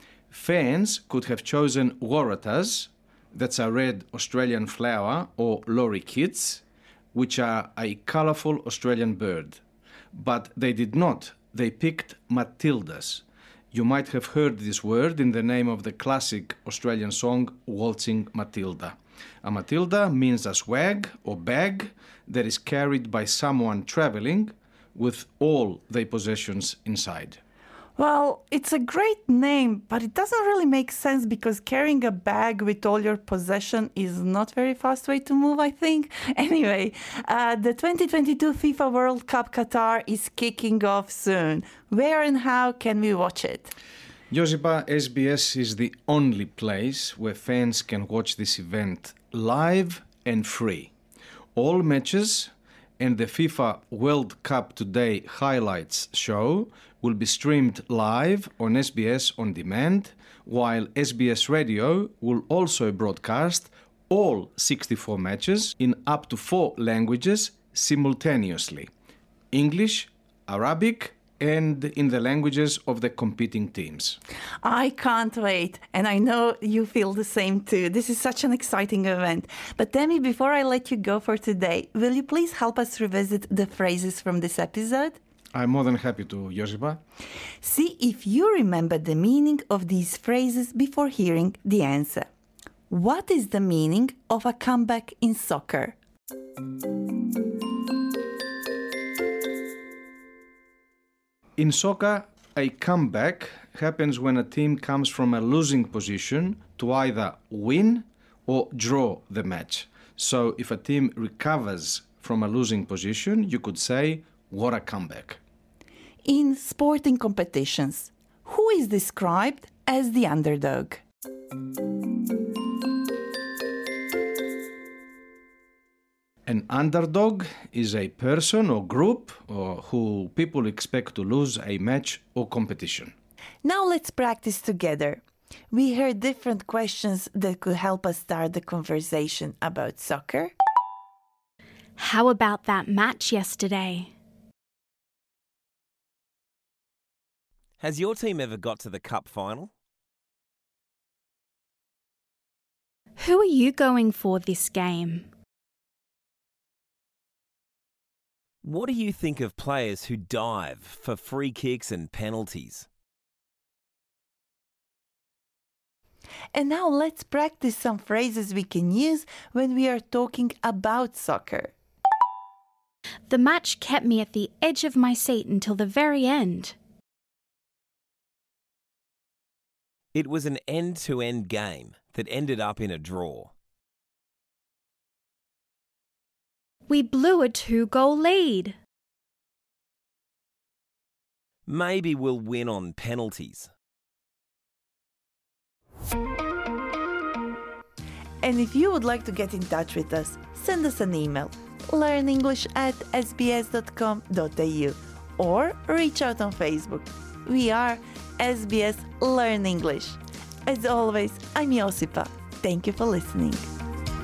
Fans could have chosen Waratahs, that's a red Australian flower, or lorikeets, which are a colorful Australian bird. But they did not. They picked Matildas. You might have heard this word in the name of the classic Australian song Waltzing Matilda. A Matilda means a swag or bag that is carried by someone traveling with all their possessions inside. Well, it's a great name, but it doesn't really make sense because carrying a bag with all your possession is not very fast way to move, I think. Anyway, uh, the 2022 FIFA World Cup Qatar is kicking off soon. Where and how can we watch it? Josipa, SBS is the only place where fans can watch this event live and free. All matches and the FIFA World Cup Today highlights show will be streamed live on SBS On Demand, while SBS Radio will also broadcast all 64 matches in up to four languages simultaneously English, Arabic, and in the languages of the competing teams. I can't wait, and I know you feel the same too. This is such an exciting event. But Temi, before I let you go for today, will you please help us revisit the phrases from this episode? I'm more than happy to, Josipa. See if you remember the meaning of these phrases before hearing the answer. What is the meaning of a comeback in soccer? In soccer, a comeback happens when a team comes from a losing position to either win or draw the match. So, if a team recovers from a losing position, you could say, What a comeback! In sporting competitions, who is described as the underdog? An underdog is a person or group or who people expect to lose a match or competition. Now let's practice together. We heard different questions that could help us start the conversation about soccer. How about that match yesterday? Has your team ever got to the cup final? Who are you going for this game? What do you think of players who dive for free kicks and penalties? And now let's practice some phrases we can use when we are talking about soccer. The match kept me at the edge of my seat until the very end. It was an end to end game that ended up in a draw. We blew a two goal lead. Maybe we'll win on penalties. And if you would like to get in touch with us, send us an email learnenglish at sbs.com.au or reach out on Facebook. We are SBS Learn English. As always, I'm Josipa. Thank you for listening.